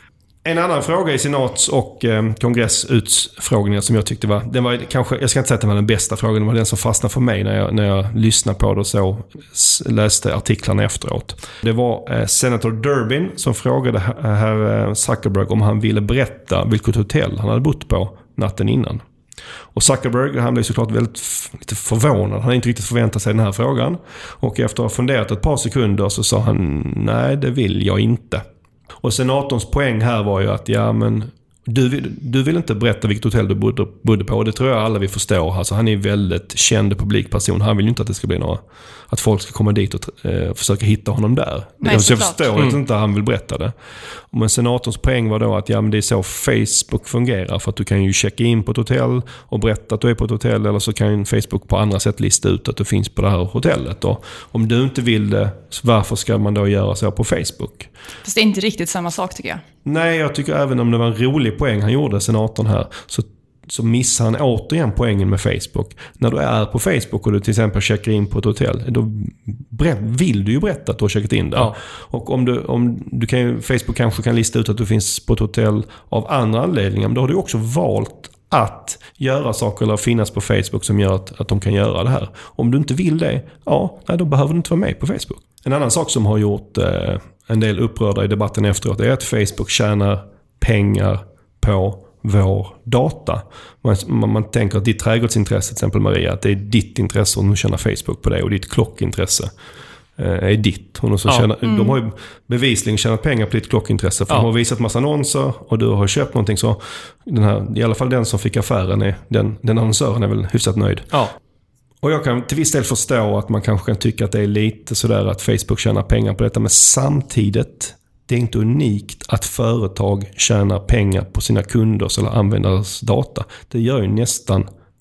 En annan fråga i senats och eh, kongressutfrågningar som jag tyckte var, den var kanske, jag ska inte säga att det var den bästa frågan, det var den som fastnade för mig när jag, när jag lyssnade på det och så, läste artiklarna efteråt. Det var eh, senator Durbin som frågade herr eh, Zuckerberg om han ville berätta vilket hotell han hade bott på natten innan. Och Zuckerberg han blev såklart väldigt lite förvånad. Han hade inte riktigt förväntat sig den här frågan. Och efter att ha funderat ett par sekunder så sa han nej det vill jag inte. Och senatorns poäng här var ju att, ja men du vill, du vill inte berätta vilket hotell du bodde, bodde på. Det tror jag alla vi förstår. Alltså, han är en väldigt känd publikperson. Han vill ju inte att det ska bli några... Att folk ska komma dit och eh, försöka hitta honom där. Nej, jag, jag förstår mm. att inte han vill berätta det. Men senatorns poäng var då att ja, men det är så Facebook fungerar. För att du kan ju checka in på ett hotell och berätta att du är på ett hotell. Eller så kan Facebook på andra sätt lista ut att du finns på det här hotellet. Och om du inte vill det, varför ska man då göra så på Facebook? Fast det är inte riktigt samma sak tycker jag. Nej, jag tycker även om det var en rolig poäng han gjorde, senatorn här, så så missar han återigen poängen med Facebook. När du är på Facebook och du till exempel checkar in på ett hotell, då vill du ju berätta att du har checkat in där. Ja. Och om du, om du kan, Facebook kanske kan lista ut att du finns på ett hotell av andra anledningar, men då har du också valt att göra saker eller finnas på Facebook som gör att, att de kan göra det här. Om du inte vill det, ja, då behöver du inte vara med på Facebook. En annan sak som har gjort eh, en del upprörda i debatten efteråt är att Facebook tjänar pengar på vår data. Man, man, man tänker att ditt trädgårdsintresse, till exempel Maria, att det är ditt intresse och nu tjänar Facebook på det och ditt klockintresse är ditt. Och så ja. tjänar, mm. De har ju bevisligen tjänat pengar på ditt klockintresse. För ja. de har visat massa annonser och du har köpt någonting. Så den här, i alla fall den som fick affären, är, den, den annonsören är väl hyfsat nöjd. Ja. Och jag kan till viss del förstå att man kanske kan tycka att det är lite sådär att Facebook tjänar pengar på detta. Men samtidigt det är inte unikt att företag tjänar pengar på sina kunders eller användares data. Det gör ju nästan